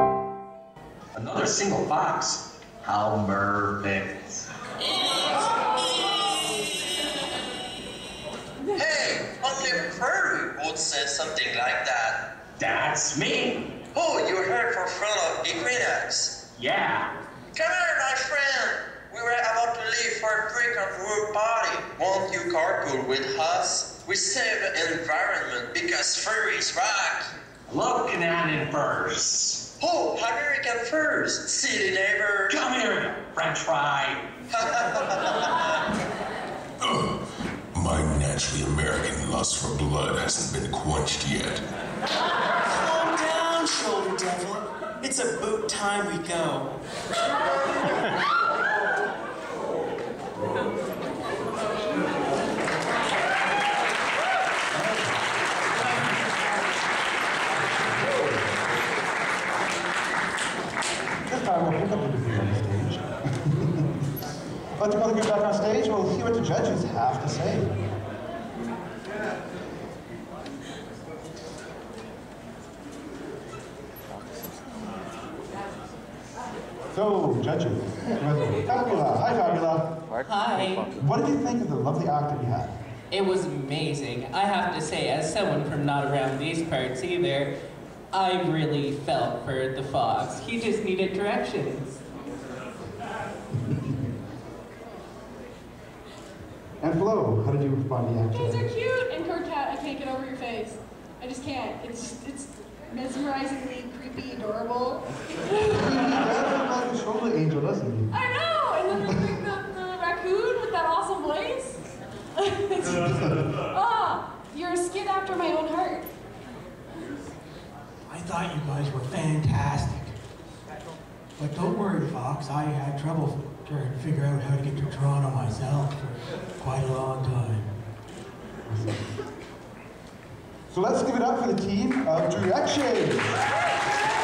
Another single box. How perfect. Hey, only Furry would say something like that. That's me. Oh, you heard from Furnal Equinox. Yeah. Come here, my friend. We were about to leave for a drink and work party. Won't you carpool with us? We save the environment because furries rock. Love Canadian furs. Oh, American furs. Silly neighbor. Come here, French fry. My naturally American lust for blood hasn't been quenched yet. Calm down, shoulder devil. It's about time we go. This time we'll pick up the debate on stage. Let the other group back on stage, we'll hear what the judges have to say. So, judges, with Fabula. Hi, Fabula. Hi. What did you think of the lovely act that we had? It was amazing. I have to say, as someone from not around these parts either, I really felt for the fox. He just needed directions. And Flo, how did you find the act? You guys are cute, and Cortat, I can't get over your face. I just can't. It's just, it's mesmerizingly creepy, adorable. He does look like a shoulder angel, doesn't he? I know, and then the, the, the raccoon with that awesome voice. It's just- Ah, you're a skid after my own heart. I thought you guys were fantastic. But don't worry, Fox. I had trouble trying to figure out how to get to Toronto myself for quite a long time. So let's give it up for the team of Direction.